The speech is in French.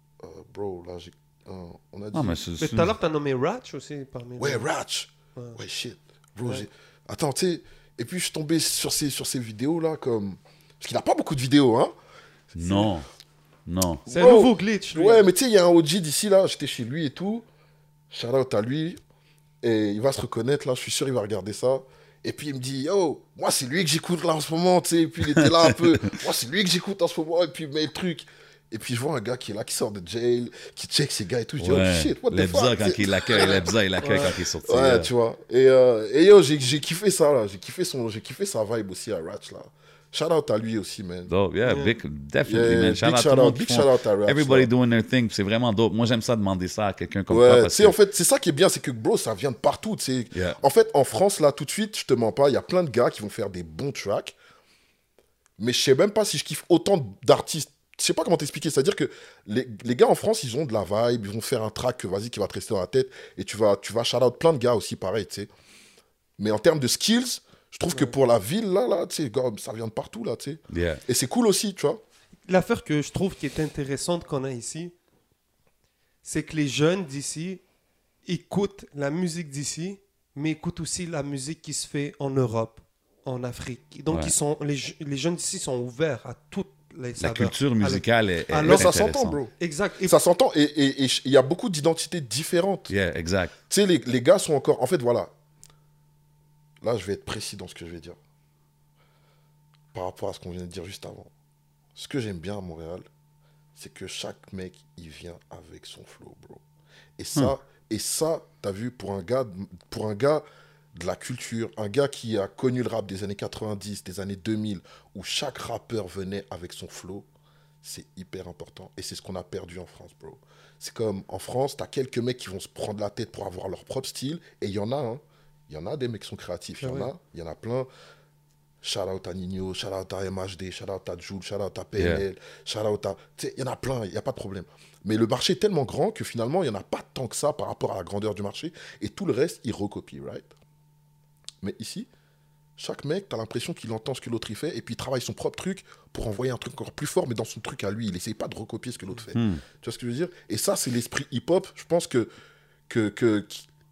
Euh, Bro, là, j'ai... euh, on a dit... Non, mais tout à l'heure, t'as nommé Ratch aussi parmi Ouais, Ratch Ouais. Ouais, shit. Bro, Ouais. Attends, tu sais, et puis je suis tombé sur ces, sur ces vidéos, là, comme... Parce qu'il a pas beaucoup de vidéos, hein Non. Non. C'est un nouveau glitch, lui. Ouais, mais tu sais, il y a un OG d'ici, là, j'étais chez lui et tout. Shout out à lui. Et il va se reconnaître, là, je suis sûr il va regarder ça. Et puis il me dit, yo, moi c'est lui que j'écoute là en ce moment, tu sais. Et puis il était là un peu, moi c'est lui que j'écoute en ce moment. Et puis il met le truc. Et puis je vois un gars qui est là, qui sort de jail, qui check ses gars et tout. Je dis, oh Ouais. shit, what the Lebza, fuck? quand il l'accueille, Lebza, il l'accueille quand il est sorti. Ouais, là. tu vois. Et, euh, et yo, j'ai kiffé ça là. J'ai kiffé, son, j'ai kiffé sa vibe aussi à Ratch là. Shout out à lui aussi, man. Dope, yeah, Yeah. big, definitely, Yeah, man. Shout big out shout out, big font- shout out à Ratch. Everybody là. doing their thing, c'est vraiment dope. Moi, j'aime ça demander ça à quelqu'un comme toi. Ouais, Parce que... en fait, c'est ça qui est bien, c'est que bro, ça vient de partout, tu sais. Yeah. En fait, en France, là, tout de suite, je te mens pas, il y a plein de gars qui vont faire des bons tracks, mais je sais même pas si je kiffe autant d'artistes. Je sais pas comment t'expliquer, c'est-à-dire que les, les gars en France, ils ont de la vibe, ils vont faire un track, vas-y, qui va te rester dans la tête, et tu vas, tu vas shout out plein de gars aussi, pareil, tu sais. Mais en termes de skills, je trouve que pour la ville, là, là, tu sais, ça vient de partout, là, tu sais. Yeah. Et c'est cool aussi, tu vois. L'affaire que je trouve qui est intéressante qu'on a ici, c'est que les jeunes d'ici écoutent la musique d'ici, mais écoutent aussi la musique qui se fait en Europe, en Afrique. Donc Ouais. ils sont, les, les jeunes d'ici sont ouverts à toutes les La culture musicale est, est Alors, ça s'entend, bro. Exact. Et Ça s'entend, et il y a beaucoup d'identités différentes. Yeah, exact. Tu sais, les, les gars sont encore. En fait, voilà. Là, je vais être précis dans ce que je vais dire. Par rapport à ce qu'on vient de dire juste avant. Ce que j'aime bien à Montréal, c'est que chaque mec, il vient avec son flow, bro. Et ça, et ça, t'as vu, pour un gars, pour un gars de la culture, un gars qui a connu le rap des années 90, des années 2000, où chaque rappeur venait avec son flow, c'est hyper important. Et c'est ce qu'on a perdu en France, bro. C'est comme en France, t'as quelques mecs qui vont se prendre la tête pour avoir leur propre style. Et il y en a, hein. Il y en a des mecs qui sont créatifs. Il y Ah en ouais. a, il y en a plein. Shout out à Nino, shout out à MHD, shout out à Jules, shout out à PNL, shout out à. Tu sais, il y en a plein, il n'y a pas de problème. Mais le marché est tellement grand que finalement, il n'y en a pas tant que ça par rapport à la grandeur du marché. Et tout le reste, il recopie, right? Mais ici, chaque mec, tu as l'impression qu'il entend ce que l'autre il fait et puis il travaille son propre truc pour envoyer un truc encore plus fort, mais dans son truc à lui. Il essaye pas de recopier ce que l'autre fait. Hmm. Tu vois ce que je veux dire? Et ça, c'est l'esprit hip-hop, je pense que, que, que,